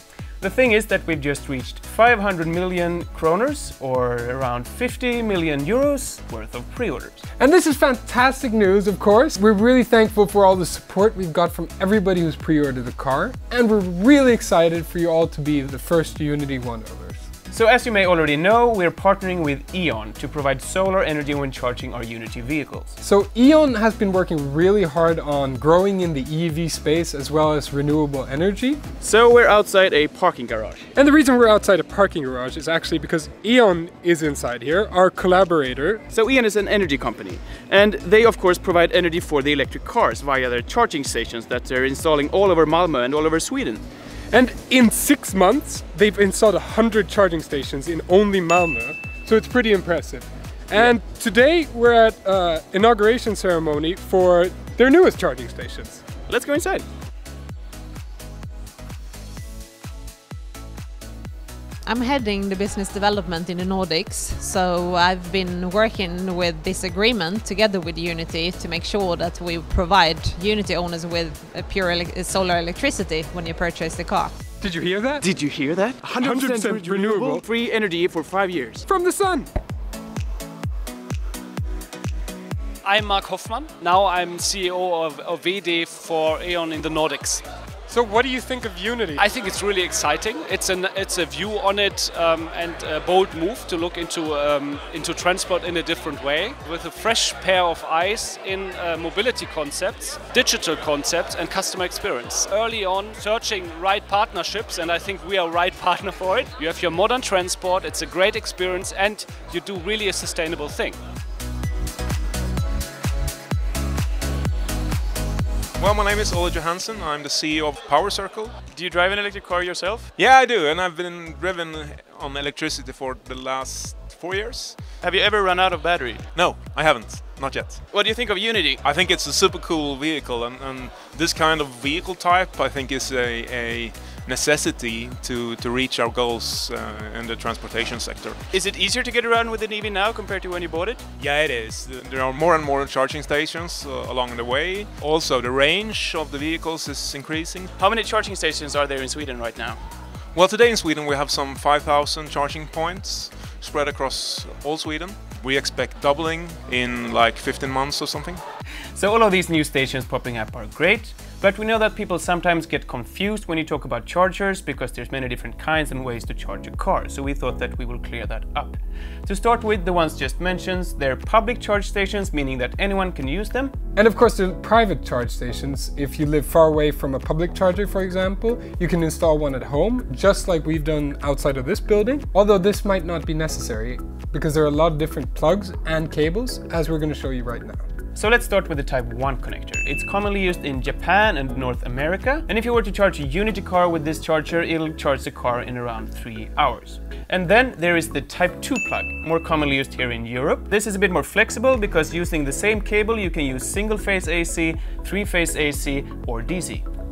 The thing is that we've just reached 500 million kroners, or around 50 million euros worth of pre-orders. And this is fantastic news, of course. We're really thankful for all the support we've got from everybody who's pre-ordered the car, and we're really excited for you all to be the first Uniti One owners. So as you may already know, we're partnering with E.ON to provide solar energy when charging our Uniti vehicles. So E.ON has been working really hard on growing in the EV space as well as renewable energy. So we're outside a parking garage. And the reason we're outside a parking garage is actually because E.ON is inside here, our collaborator. So E.ON is an energy company, and they of course provide energy for the electric cars via their charging stations that they're installing all over Malmö and all over Sweden. And in six months, they've installed 100 charging stations in only Malmö. So it's pretty impressive. And today we're at uh, inauguration ceremony for their newest charging stations. Let's go inside. I'm heading the business development in the Nordics, so I've been working with this agreement together with Uniti to make sure that we provide Uniti owners with a pure ele solar electricity when you purchase the car. Did you hear that? Did you hear that? 100% renewable. Free energy for five years. From the sun! I'm Mark Hoffman. Now I'm CEO of, of VD for E.ON in the Nordics. So what do you think of Uniti? I think it's really exciting. It's an it's a view on it um, and a bold move to look into um, into transport in a different way with a fresh pair of eyes in uh, mobility concepts, digital concepts, and customer experience. Early on, searching right partnerships, and I think we are right partner for it. You have your modern transport. It's a great experience, and you do really a sustainable thing. Well, my name is Ole Johansson. I'm the CEO of Power Circle. Do you drive an electric car yourself? Yeah, I do, and I've been driven on electricity for the last four years. Have you ever run out of battery? No, I haven't. Not yet. What do you think of Uniti? I think it's a super cool vehicle, and, and this kind of vehicle type, I think, is a, a necessity to, to reach our goals uh, in the transportation sector. Is it easier to get around with an EV now compared to when you bought it? Yeah, it is. There are more and more charging stations uh, along the way. Also, the range of the vehicles is increasing. How many charging stations are there in Sweden right now? Well, today in Sweden we have some 5,000 charging points spread across all Sweden. We expect doubling in like 15 months or something. So all of these new stations popping up are great, but we know that people sometimes get confused when you talk about chargers because there's many different kinds and ways to charge a car, so we thought that we will clear that up. To start with, the ones just mentioned, they're public charge stations, meaning that anyone can use them. And of course, there's private charge stations. If you live far away from a public charger, for example, you can install one at home, just like we've done outside of this building. Although this might not be necessary because there are a lot of different plugs and cables, as we're going to show you right now. So let's start with the Type 1 connector. It's commonly used in Japan and North America, and if you were to charge a Uniti car with this charger, it'll charge the car in around 3 hours. And then there is the Type 2 plug, more commonly used here in Europe. This is a bit more flexible because using the same cable you can use single-phase AC, three-phase AC or DC.